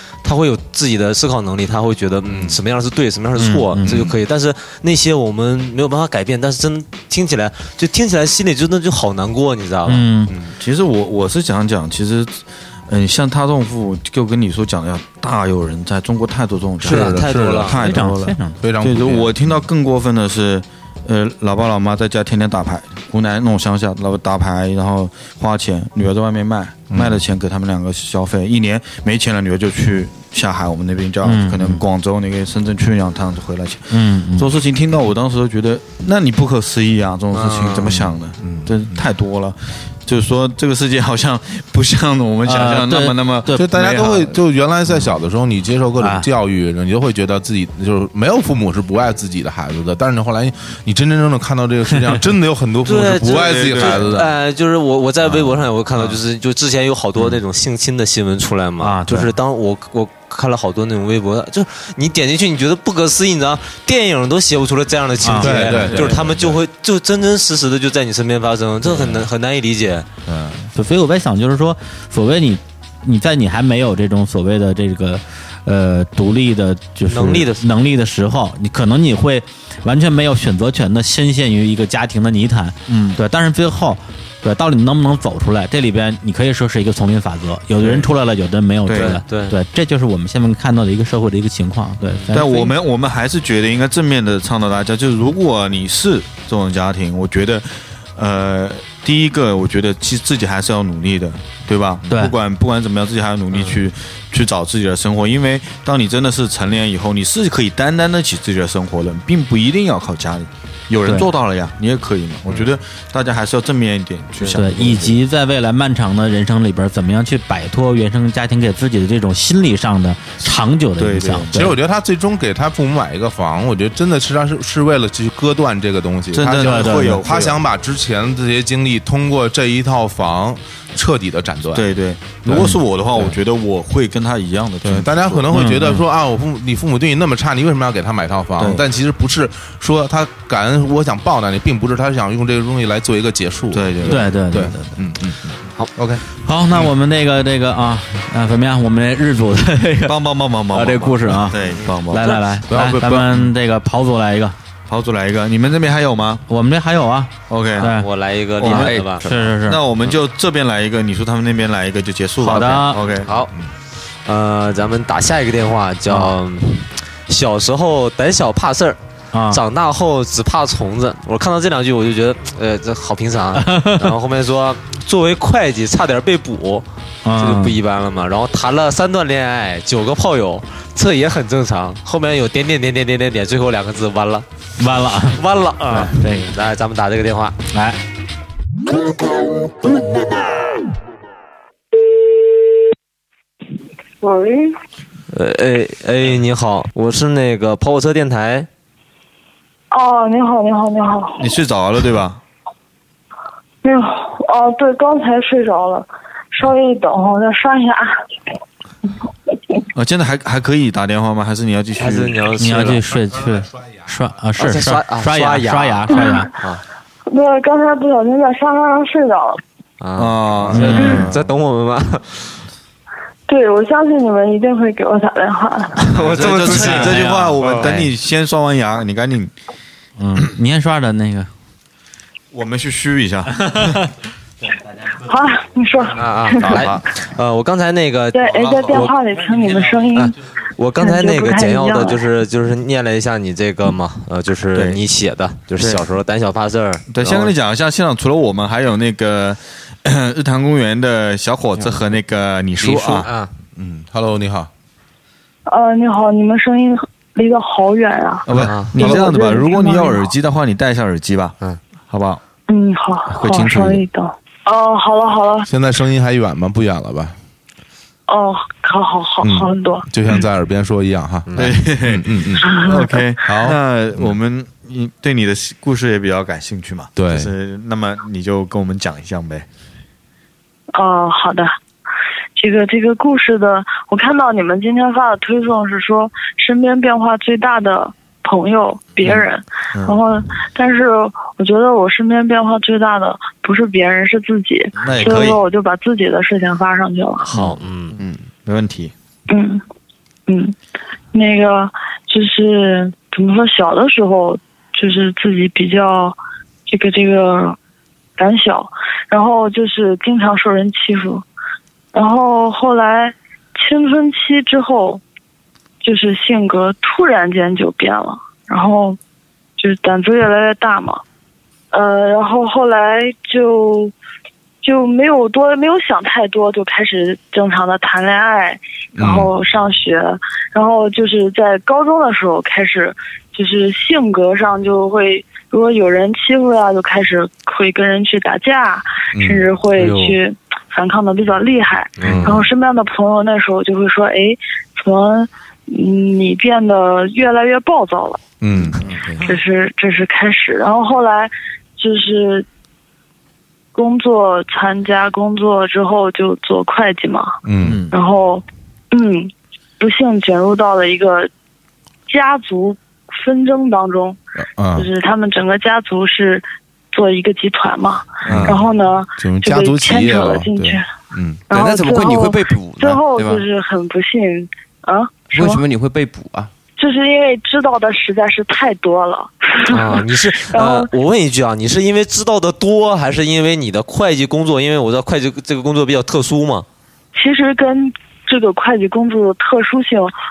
他会有自己的思考能力，他会觉得嗯什么样是对，什么样是错，嗯嗯这就可以。但是那些我们没有办法改变，但是真听起来就听起来心里真的就好难过，你知道吧？嗯，其实我我是想讲，其实，嗯，像他这种父母，就跟你所讲的，大有啊人在，中国太多这种家是的庭太多了太多啊了，非常非常多对，就我听到更过分的是，呃，老爸老妈在家天天打牌，湖南那种乡下，老打牌，然后花钱，女儿在外面卖，嗯卖了钱给他们两个消费，一年没钱了，女儿就去下海，我们那边叫、嗯可能广州那个深圳去两趟就回来去。嗯这种事情听到我当时就觉得，那你不可思议啊！这种事情嗯怎么想的？这太多了。就是说，这个世界好像不像我们想啊象那么那么，就大家都美会，好就原来在小的时候，你接受各种教育，你就会觉得自己就是没有父母是不爱自己的孩子的。但是你后来，你真真正正看到这个世界上，真的有很多父母对，是不爱自己孩子的。呃，就是我我在微博上也会看到，就是就之前有好多那种性侵的新闻出来嘛，啊就对是当我我看了好多那种微博，就是你点进去，你觉得不可思议，你知道，电影都写不出来这样的情节，啊对对对就是他们就会就真真实实的就在你身边发生，这很难很难以理解。嗯，所所以我在想，就是说，所谓你你在你还没有这种所谓的这个呃独立的，就是能力的能力的时候，你可能你会完全没有选择权的，深陷于一个家庭的泥潭。嗯，对。但是最后，对，到底你能不能走出来，这里边你可以说是一个丛林法则，有的人出来了，有的人没有出对来。对对，这就是我们现在看到的一个社会的一个情况。对，但所以我们我们还是觉得应该正面的倡导大家，就是如果你是这种家庭，我觉得，呃，第一个我觉得其实自己还是要努力的，对吧？对嗯不管不管怎么样，自己还要努力去、去找自己的生活，因为当你真的是成年以后，你是可以担当得起自己的生活的，并不一定要靠家里。有人对嗯做到了呀，你也可以嘛。我觉得大家还是要正面一点去想这对个，问题。以及在未来漫长的人生里边，怎么样去摆脱原生家庭给自己的这种心理上的长久的影响？其实我觉得他最终给他父母买一个房，我觉得真的实际上是是为了去割断这个东西。真的他想对对对会有他想把之前这些经历通过这一套房彻底的斩断。对对，如果是我的话，对我觉得我会跟他一样的去做。对，大家可能会觉得说啊，我父母你父母对你那么差，你为什么要给他买套房对？但其实不是说他感恩，我想报答你，并不是他想用这个东西来做一个结束。对对对对对对对，嗯嗯，好，OK，好，那我们那个这个啊啊，怎么样？我们这日组的这 个帮帮帮帮啊帮，这故事啊对，帮帮来来来，不要来不咱不要，们这个跑组来一个，跑组来一个，你们这边还有吗我们这还有啊， ？OK，对，我来一个哎我厉们害的吧，哎是是是，那我们就这边来一个，你说他们那边来一个就结束了。好的 OK，好，呃，咱们打下一个电话，叫小时候胆小怕事儿。啊，长大后只怕虫子。我看到这两句，我就觉得，呃，这好平常啊。然后后面说，作为会计差点被捕，这就嗯不一般了嘛。然后谈了三段恋爱，九个炮友，这也很正常。后面有点点点点点点点，最后两个字完了，完了，完了啊！这个来，咱们打这个电话。哎来，喂，呃，哎哎，你好，我是那个跑火车电台。哦，你好，你好，你好，你睡着了对吧？没有，哦，对，刚才睡着了，稍微等会儿我再刷一下啊。啊，现在还还可以打电话吗？还是嗯你要继续？还是你要你要睡去睡了去刷啊，啊是再刷刷啊刷刷牙牙刷牙刷牙，啊对，刚才不小心在沙发上睡着了。啊！啊？在等我们吗？对，我相信你们一定会给我打电话的。我这么自信这句哎呀话，我们等你先刷完牙，你赶紧，嗯，你先刷着那个，我们去嘘一下。好，你说。啊啊！来， 呃，我刚才那个啊对，哎，在电我话里听你们声音。嗯我刚才那个简要的感觉不太一样了就是就是念了一下你这个嘛，呃，就是对你写的，就是对小时候胆小怕事儿。对，然先后跟你讲一下，现场除了我们，还有那个 咳日坛公园的小伙子和那个你叔李叔啊。啊，嗯，Hello，你好，呃，你好，你们声音离得好远啊。啊，不，你这样子吧，如果你要耳机的话，你戴一下耳机吧，嗯，好不好？嗯，好，会好，清楚稍一点微等。哦，好了好了，现在声音还远吗？不远了吧？哦，好好好嗯好很多。就像在耳边说一样哈。对，嗯嗯嗯， OK，好那我们你对你的故事也比较感兴趣嘛？对就是那么你就跟我们讲一讲呗。哦，好的。这个这个故事的，我看到你们今天发的推送是说身边变化最大的朋友别人，嗯嗯然后但是我觉得我身边变化最大的不是别人是自己，那也所可以以说，我就把自己的事情发上去了。好，嗯，嗯，没问题。嗯，嗯，那个就是怎么说，小的时候就是自己比较这个这个胆小，然后就是经常受人欺负，然后后来青春期之后，就是性格突然间就变了，然后就是胆子越来越大嘛。呃，然后后来就就没有多没有想太多，就开始正常的谈恋爱，然后上学，然后就是在高中的时候开始，就是性格上就会，如果有人欺负呀、就开始会跟人去打架，嗯甚至哎会呦去反抗的比较厉害。嗯然后身边的朋友那时候就会说：“哎，怎么嗯你变得越来越暴躁了？”嗯，这是这是开始，然后后来就是工作参加工作之后就做会计嘛，嗯然后嗯，不幸卷入到了一个家族纷争当中，嗯就是他们整个家族是做一个集团嘛，嗯然后呢这种就家被族企牵业扯了了，进去，对，嗯，然后那怎么会最你会后被捕呢最后对吧就是很不幸啊，为什么你会被捕啊？就是因为知道的实在是太多了。啊，你是呃，我问一句啊，你是因为知道的多，还是因为你的会计工作？因为我知道会计这个工作比较特殊嘛。 其实跟这个会计工作的特殊性，